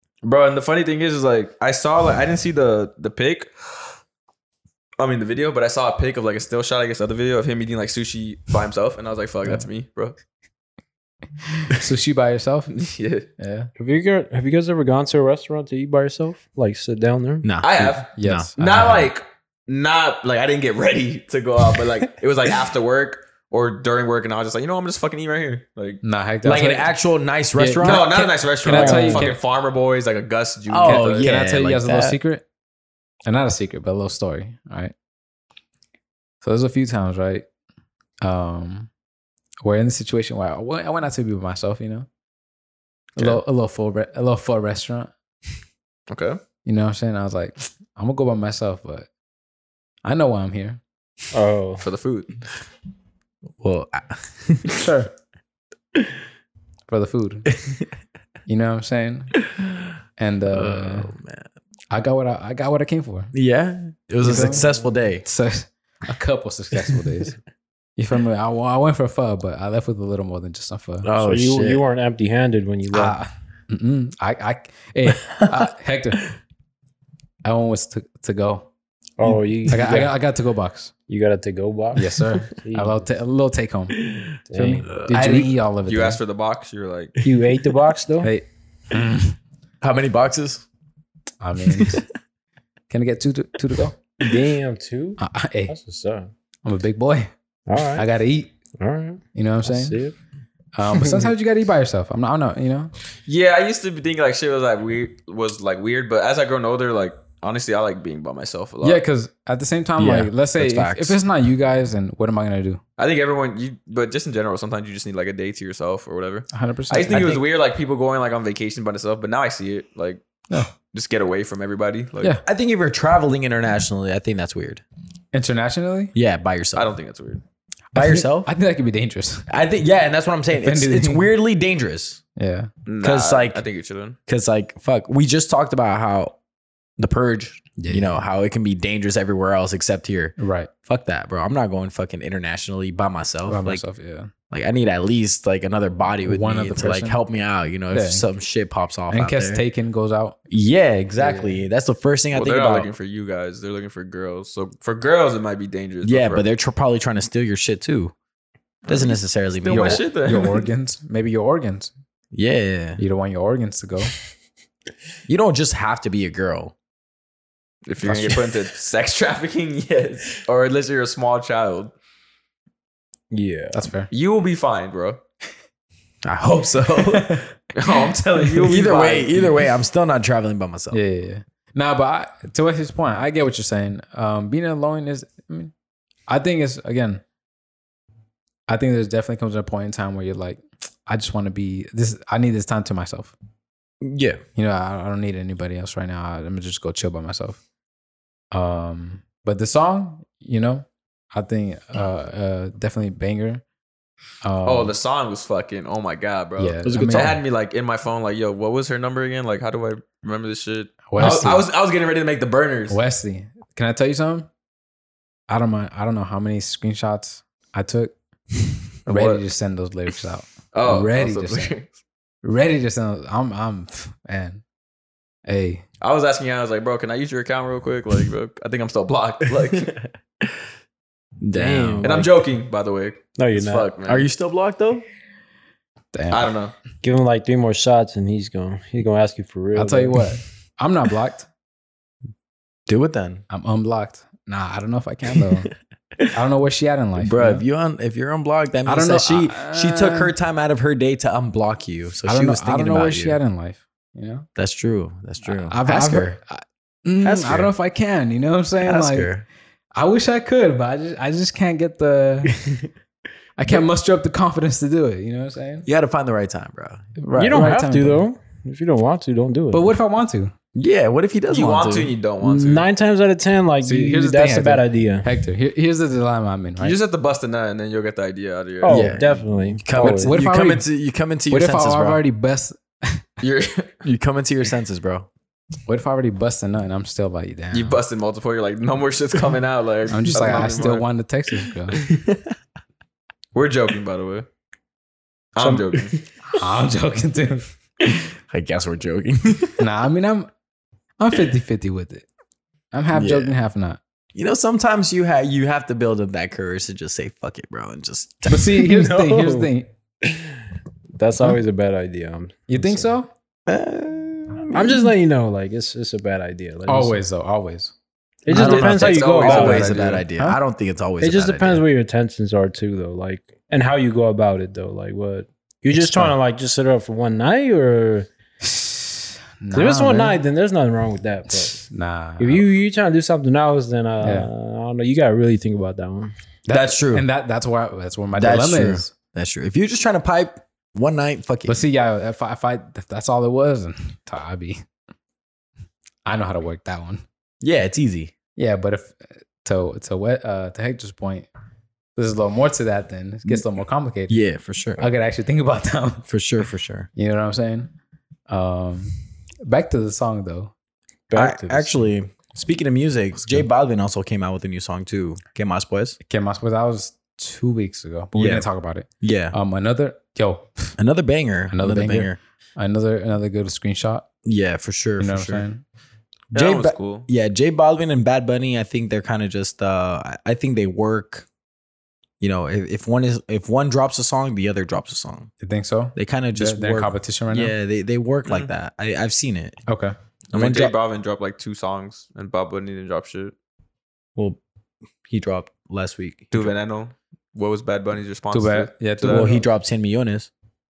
Bro, and the funny thing is, is like I saw like I didn't see the the pic. I mean the video, but I saw a pic of like a still shot, I guess, other video of him eating like sushi by himself, and I was like, "Fuck, that's me, bro." Sushi by yourself. yeah, Yeah. Have you got, Have you guys ever gone to a restaurant to eat by yourself? Like sit down there. Nah. I have. Yes. Uh, I not Uh-huh. have. like not like I didn't get ready to go out, but like it was like after work or during work, and I was just like, you know, I'm just fucking eating right here. Like, Nah, heck, that's like an what- actual nice Yeah. restaurant. no, not a nice restaurant. can I tell like you- fucking can- Farmer Boys, like a Gus June? Oh, type of- Can I yeah, tell you like guys a little that. secret? And not a secret, but a little story. All right. So there's a few times, right? Um, we're in the situation where I went, I went out to be with myself, you know, a Yeah. little, a little full, re- a little full restaurant. Okay, You know what I'm saying? I was like, I'm gonna go by myself, but I know why I'm here. Oh, for the food. Well, I- Sure. For the food. You know what I'm saying? And uh, Oh, man. I got what I, I got what I came for. Yeah. It was You a know? successful day. so a couple successful days. You feel me? I, well, I went for pho, but I left with a little more than just some pho. Oh so you shit. you weren't empty handed when you left. Ah, mm-mm. I, I, hey, uh, Hector, I went with to, to go. oh, you I got, you I got, I got to go box. you got a to go box. Yes, sir. a little, ta- a little take home. Feel me? Dang. I Did didn't you eat all of it. You though. asked for the box, you were like, you ate the box though? Hey, mm, How many boxes? I mean, can I get two to, two to go? Damn, two. Uh, uh, hey, That's what's up. I'm a big boy. All right, I gotta eat. all right. You know what I'm I saying? see it. Um, but sometimes you gotta eat by yourself. I'm not, I'm not. You know? yeah. I used to think like shit was like weird, was like weird, but as I grown older, like honestly, I like being by myself a lot. Yeah, because at the same time, Yeah, like, let's say that's if, facts. if it's not you guys, then what am I gonna do? I think everyone, you, but just in general, sometimes you just need like a day to yourself or whatever. hundred I used to percent. think I it was think- weird, like people going like on vacation by themselves, but now I see it. Like, No. just get away from everybody. Like, Yeah. I think if you're traveling internationally, I think that's weird. Internationally, Yeah, by yourself. I don't think that's weird. by yourself. I think that could be dangerous. I think yeah, and that's what I'm saying. It's, Offended. it's weirdly dangerous Yeah. 'Cause, Nah, like- I think you shouldn't. because like fuck, we just talked about how the purge, Yeah. you know, how it can be dangerous everywhere else except here. Right. Fuck that, bro. I'm not going fucking internationally by myself. By like, myself. Yeah. like I need at least like another body with One me other to like person. help me out. You know, if Yeah. some shit pops off. And out Kes there. Taken goes out. yeah, exactly. That's the first thing I Well, think they're not about. looking for you guys. They're looking for girls. So for girls, it might be dangerous. yeah, for- but they're tr- probably trying to steal your shit too. Doesn't necessarily Steal mean my you're- shit then. Your organs. Maybe your organs. Yeah, You don't want your organs to go. you don't just have to be a girl. If you're gonna get put into sex trafficking, yes, or unless you're a small child, Yeah. That's fair. you will be fine, bro. I hope so. No, I'm telling you, you'll be either way, fine. either way, I'm still not traveling by myself. Yeah, yeah, yeah. Nah, but I, to his point, I get what you're saying. Um, being alone is, I mean, I think it's again. I think there's definitely comes a point in time where you're like, I just want to be this. I need this time to myself. Yeah. You know, I, I don't need anybody else right now. I, am gonna just go chill by myself. Um, but the song, you know, I think uh, uh definitely banger. Um, Mm. Oh, the song was fucking. Oh my god, bro. yeah, Yeah, it was a good it song. had me like in my phone, like, yo, what was her number again? Like, how do I remember this shit? I was, Wesley, I was I was getting ready to make the burners. Wesley, can I tell you something? I don't mind. I don't know how many screenshots I took. Ready What? to send those lyrics out. Oh, Ready also- to send. Ready to send. Those, I'm. I'm. pff, Man. Hey. I was asking, I was like, bro, can I use your account real quick? Like, bro, I think I'm still blocked. Like, and Damn. I'm joking, by the way. No, you're As not. fuck, man. Are you still blocked though? Damn. I I don't know. Give him like three more shots and he's going he's gonna ask you for real. will tell you bro. what. I'm not blocked. Do it then, I'm unblocked. Nah. I don't know if I can though. I don't know where she at in life, bro. you know? If you un- if you're unblocked, that I means don't that know, she I- she took her time out of her day to unblock you. So I she don't know. was I don't thinking know about where you. she at in life. You know. That's true. That's true. I've, Ask I've her. heard- I, Mm, Ask I her. don't know if I can. You know what I'm saying? Ask like, her. I wish I could, but I just I just can't get the I can't muster up the confidence to do it. You know what I'm saying? You got to find the right time, bro. Right, you don't right have time, to bro. though. If you don't want to, don't do it. But what if I want to? Yeah. What if he doesn't You want, to? and you don't want to. nine times out of ten, like See, you- here's the that's thing, a bad Hector. idea. Hector, here, here's the dilemma I'm in, You right? just have to bust a nut, and then you'll get the idea out of your. Oh, Yeah. definitely. Oh, Come Always. into, What if you I come already- into you come into your what if I, senses, I've bro. already bust You're, you come into your senses, bro. what if I already bust a nut and I'm still like, damn. you busted multiple. You're like, no more shit's coming out. Like I'm just like, not I still anymore. want to text this girl. We're joking, by the way. I'm joking. I'm joking too. I guess we're joking. Nah, I mean I'm I'm 50-50 with it. I'm half Yeah. joking, half not. you know, sometimes you have you have to build up that courage to just say fuck it, bro, and just But see, here's the thing. Here's the No. thing. That's always a bad idea. I'm, You think so? I'm just letting you know, like it's it's a bad idea. Like, it's- though, always. It I don't just know if depends how that's you go always a about always it. a bad idea. idea. I don't think it's always. It a just bad depends idea. what your intentions are too, though. Like and how you go about it, though. Like what you just trying to like just sit up for one night, or Nah, if it's man. one night, then there's nothing wrong with that. But Nah. if you you trying to do something else, then uh, Yeah. I don't know. You gotta really think about that one. That's true. And that that's where that's where my That's dilemma true. is. That's true. If you're just trying to pipe one night, fuck But it. see, yeah, if I, if I if that's all it was, and I'd be. I know how to work that one. Yeah, it's easy. Yeah, but if to to what uh, to Hector's point, there's a little more to that. Then it gets a little more complicated. Yeah, for sure. I could actually think about that. One. For sure. For sure. You know what I'm saying? Um, back to the song though. I, Back to this. actually, speaking of music, Jay Balvin also came out with a new song too. Que más pues? Came out that was two weeks ago, but we Yeah. didn't talk about it. Yeah, Um, another yo, another banger. Another banger. another another good screenshot. Yeah, for sure. You know for what sure. I'm saying? That Jay one was Ba- cool. yeah, Jay Balvin and Bad Bunny, I think they're kind of just uh I- I think they work. You know, if, if one is if one drops a song, the other drops a song. You think so? They kind of just Just they're, they're in work. competition right yeah, they, they work like Mhm. that. I, I've seen it. now. Okay. I One mean, Jay drop- Balvin dropped like two songs, and Bob Bunny didn't drop shit. well, he dropped last week. Tu Veneno. What was Bad Bunny's response? Too bad. To? Yeah. Too Well, Well, bad. he dropped 10 millones.